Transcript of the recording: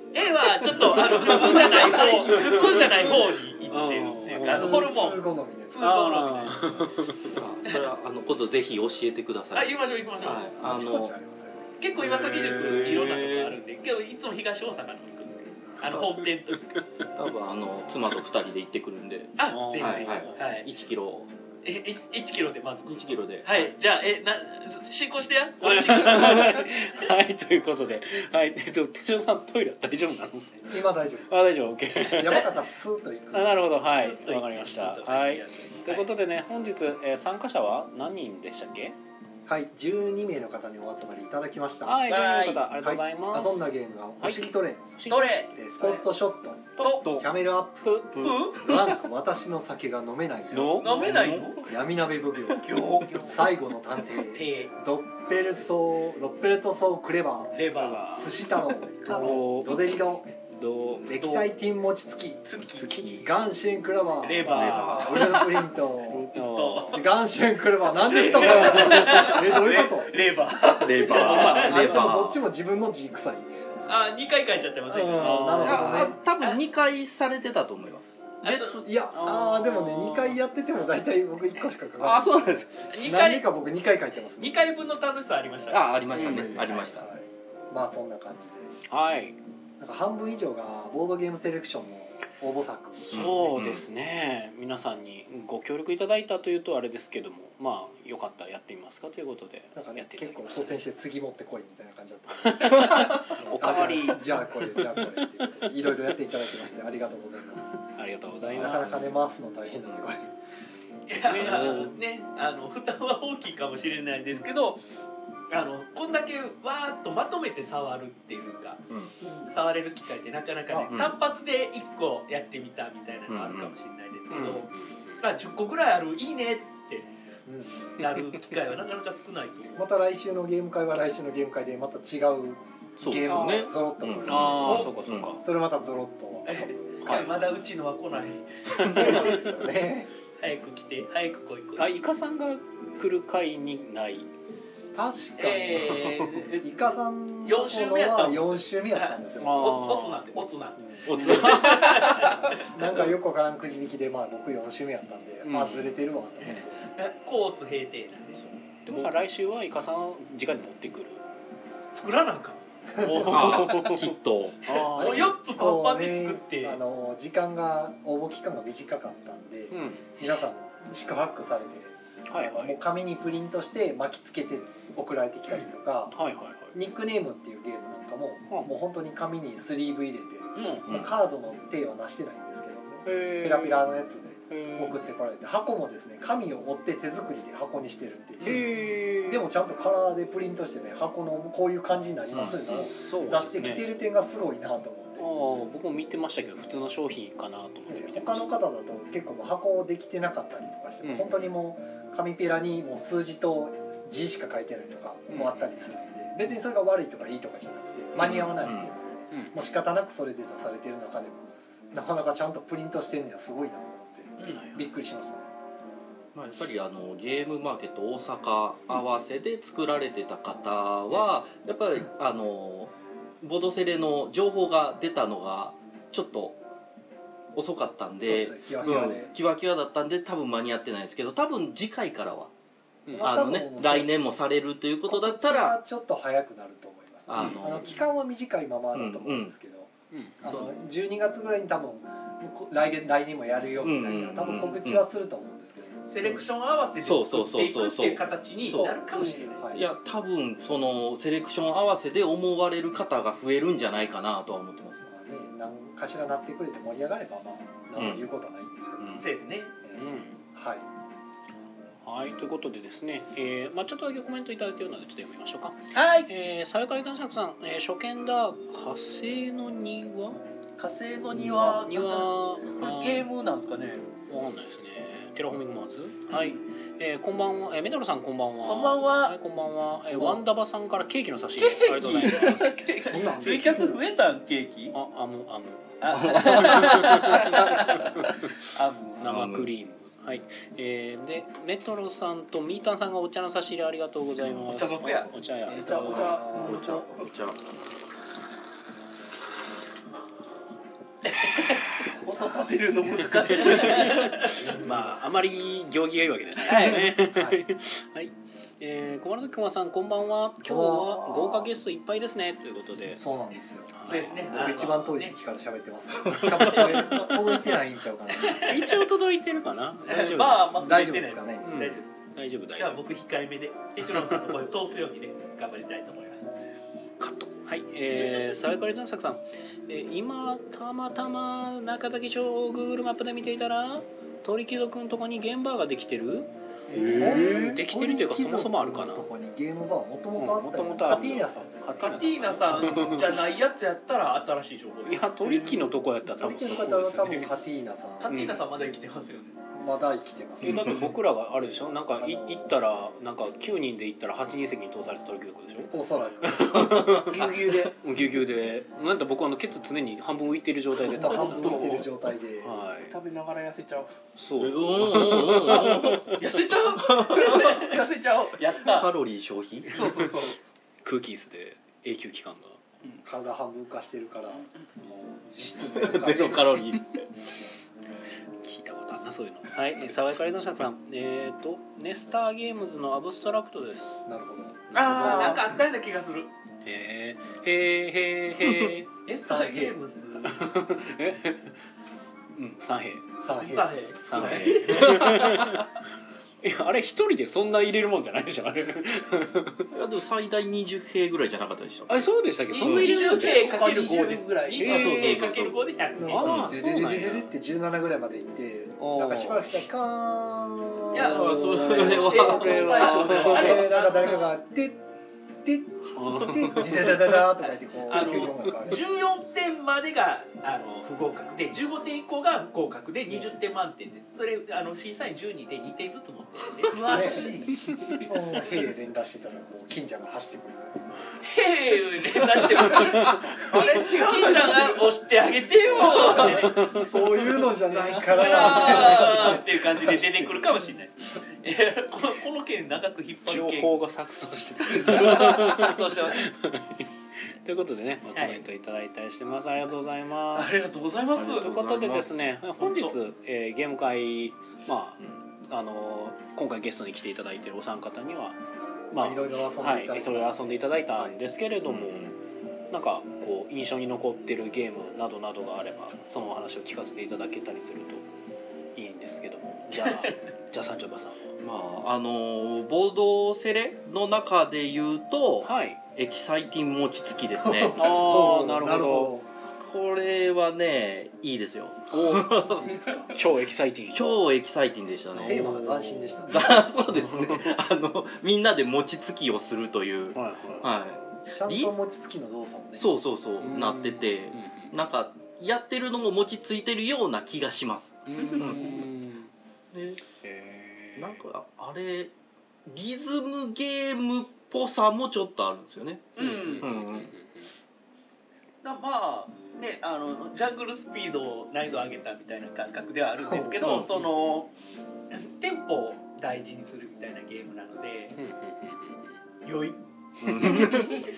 A はちょっとあの普通じゃない方普通じゃない方にいってるっていうかあのホルモ普通ン好みで普す通のあああそれはあの今度ぜひ教えてくださあい。行きましょう行きましょうはいああちこのちありますよね結構岩崎塾いろんなとこあるんでけどいつも東大阪の方行くんですけどあの本店というか多分あの妻と二人で行ってくるんで、あ全然ははいい、はいはい、 1キロえい1キロで満足1キロで。はい、じゃあ、え、な、進行してや。は俺進行してい、はい、ということで、はい、えっと、手順さん、トイレは大丈夫なの。今大丈あ、大丈夫、オッケー。夫山形スーッと行くあなるほど、 はい、ずっとわかりました。ずっとはい、というこはとでね、本日、えー参加者は何人でしたっけ。はい12名の方にお集まりいただきましたはい、とはいいうことで、ありがとうございます。遊んだゲームが「おしりトレインしどれ。」えースポットショット」と、 「キャメルアップぷ、ぷ、」 「ブランコ私の酒が飲めない」の。飲めないの。 「闇鍋奉行」「最後の探偵」手、 「ドッペルソードッペルトソークレバー」レどバ「ー。寿司太郎」「ドデリロ」ど、「歴代ティン餅つき」つき。 「ガンシンクラバー」レーバブループリント」 ど。ガンシュン来ればなんで来たんだろうえどういうことー。レバー。レバあでレもどバっちも自分の字臭いあ、二回書いちゃってません。うんなるほどああ多分二回されてたと思います。あといやああーーでもね2回やってても大体僕1個しか書かないあそうなんです。二何で回。か僕2回書いてますね二回分の楽しさありました。あありましたねう。んありましたはい。まあそんな感じではい、なんか半分以上がボードゲームセレクションの応募作そうですね、皆さんにご協力いただいたというとあれですけどもまあよかったらやってみますかということでなんかやねっていた結だき構ました率先して次持ってこいみたいな感じだっ たおかわりあじゃあじゃあこれじゃあこれって言っていろいろやっていただきましてありがとうございまありがとうござすいなますかなかね回すの大変なんでこれいやあのね、あの、負担は大きいかもしれないですけど。あの、こんだけわーっとまとめて触るっていうか。うん触れる機会ってなかなかねあ、うん単発で一個やってみたみたいなのあるかもしれないですけど、うんうんうんまあ、10個ぐらいあるいいねってうんやる機会はなかなか少ないと思うまた来週のゲーム会は来週のゲーム会でまた違うそうゲですームねがゾロッと来るああおそうかそうか、それまたゾロッとえはいまだうちの は来ないそうなんですよ ね早く来て早く来い来いあイカさんが来る回にない確かえにイー、カさんの四週目やったんですよ4週目やったんですよあおおつなんておつなんておつうんなんかよくわからんくじ引きでまあ僕4週目やったんで、うんあずれてるわと思ってコーツ平定だでも来週はイカさんを直に持ってくる作らなあかんあーきっとあもう4つパンパンで作って、こうねあの時間が応募期間が短かったんで、うん皆さん宿泊されて、はいはもいう紙にプリントして巻きつけて送られてきたりとか、はいはいはいニックネームっていうゲームなんかも、うんもう本当に紙にスリーブ入れて、うんうんもうカードの手はなしてないんですけど、へーペラペラのやつでへー送ってこられて箱もですね紙を折って手作りで箱にしてるっていう。へーでもちゃんとカラーでプリントしてね箱のこういう感じになりますんで、そう出してきてるる点がすごいなと思っああて僕も見てましたけど普通の商品かなと思って見てま他しのた方だと結構もう箱できてなかったりとかして、うん本当にもう紙ペラにもう数字と字しか書いてないとかもあったりするんで、別にそれが悪いとかいいとかじゃなくて間に合わないっていう、うんもう仕方なくそれで出されてる中でもなかなかちゃんとプリントしてんのはすごいなと思っうんてびっくりしましたねまあ、やっぱりあのゲームマーケット大阪合わせで作られてた方はやっぱりあのボドセレの情報が出たのがちょっと遅かったそんうでですねキワうキワで、ん、キワキワだったんで多分間に合ってないですけど多分次回からはうんあの、ね、来年もされるということだったこらっちはちょっと早くなると思います、ああのの期間は短いままだと思うんですけど、うんあその12月ぐらいに多分こ来年来年もやるよみたいな、うん多分告知はすると思うんですけど、セレクション合わせで作っていくっていう形になるかもしれないはいいや多分そのセレクション合わせで思われる方が増えるんじゃないかなとは思ってます。まあね、何かしらなってくれて盛り上がればまあ何も言うことはないんですけど、うんそうですねうえんーはいはいということでですね、えーまあ、ちょっとだけコメントいただいてるのでちょっと読みましょうかはいえー、さよかり男爵さん、えー、初見だ火星の庭火星の庭庭わゲームなんですかねかんないですねテラフォーミングマーズ、はい、えー、こんばんは、えー、メダルさんこんばんは、こんばんはいこんばんは、えー、こんばんはワンダバさんからケーキの差し入ケれありーキがとうございますそんなんツイキャス増えたんケーキあアムアム あ生クリームはい、えー、でメトロさんとミータンさんがお茶の差し入れありがとうございますお茶僕やお茶やお茶おお茶茶お茶音立てるの難しいまああまり行儀がいいわけじゃないですね、はいはい、えー、小丸くまさん、こんばんは。今日は豪華ゲストいっぱいですね、ということで。そうなんですよそうですね僕一番遠い席から喋ってますから多分遠いてないんちゃうかなはい。一応届いてるか な。大丈夫。バーま大丈夫ですかねうん大丈夫です大丈夫、大じゃ丈あ僕控えめでテチロンさんの声を通すようにね頑張りたいと思います夫。カット。はい、えー、さやかり探索さん。えー、今、たまたま中崎町を Google マップで見ていたら。鳥貴族のとこにゲンバーができてる。えできてるというかそもそもあるかなとこにゲームバーもともとあったよ、うん元々あるカティーナさんですカテ カティーナさんじゃないやつやったら新しい情報いですや、鳥貴のとこやったら、多取分り手そのこ方ではすよ多分ね。カティーナさんカティーナさんまだ生きてますよねまだ生きてます えねだって僕らがあれでしょなんかいあの行ったらなんか9人で行ったら8人席に通された鳥貴族でしょおそら くぎゅうぎゅうでもうぎゅうぎゅうでなんだ僕あのケツ常に半分浮いてる状態でまあ半食べて分 た浮いてる状態ではい食べながら痩せちゃうそう痩せちゃう 痩せちゃうやったカロリー消費そうそうそう空気椅子で永久期間が体半分化してるからもう実質 ゼロカロリー聞いたことあんなそういうのはいえー爽やかりのさんえっ、とネスターゲームズのアブストラクトですなるほどあーなんかあったような気がするへえへえへ えエスターゲームズうん三平三平ザヘ三平いやあれ一人でそんな入れるもんじゃないでしょあ れいやでも最大20平ぐらいじゃなかったでしたあれそうでしたっけそんな入れる20んじゃ平かける5 20ですぐらいそうそうそう20平かける5で100平あーでそうなでんやでででって17ぐらいまで行っておーなんかしばらくしたらカーンいやそうこそれはこれはあれなんか誰かが「でてって「ジダダダダ」とか言ってこうあの急に音楽が十四点までがあの不合格で、十五点以降が合格で二十点満点です。それあの審査員十二で二点ずつ持ってるんで。詳しい上がる兵で連打してたらこう金ちゃんが走ってくるへえ連打してもらう。あれ違う金ちゃんが押してあげてよーってね。そういうのじゃないかあらーっていう感じで出てくるかもしれないです。 えこのこの件長く引っ張情る件。報が錯綜してる 錯綜してます。ということでね、まあはいコメントいただいたりしてますありがとうございまあすりがとうございます。ありとがいとううごこざいまとすでですね本日本当、えーゲーム会まうんああのー今回ゲストに来ていただいているお三方にはまあまあいろいろ遊んでいただはいいて、いろいろ遊んでいただいたんで、ですけれども、うんなんかこう印象に残ってるゲームなどなどがあればそのお話を聞かせていただけたりするといいんですけど もじゃあじゃあ三丁場さんまああのボードセレの中で言うと、はいエキサイティン餅つきですねああおーなるほどこれはねいいですよなるほどいいです か超エキサイティング超エキサイティングでしたテねーマが斬新でしたね そうですねあのみんなで餅つきをするという、はいははちゃんと餅つきの動作もい、ねそうそうそううんなっててい、なんかやってるのも餅ついてるような気がしますうんうんねへーなんかあれリズムゲームっぽさもちょっとあるんですよ ねうんううんんだまあねあのジャングルスピードを難易度上げたみたいな感覚ではあるんですけど、うんそのテンポを大事にするみたいなゲームなのでうんうんうんうん良い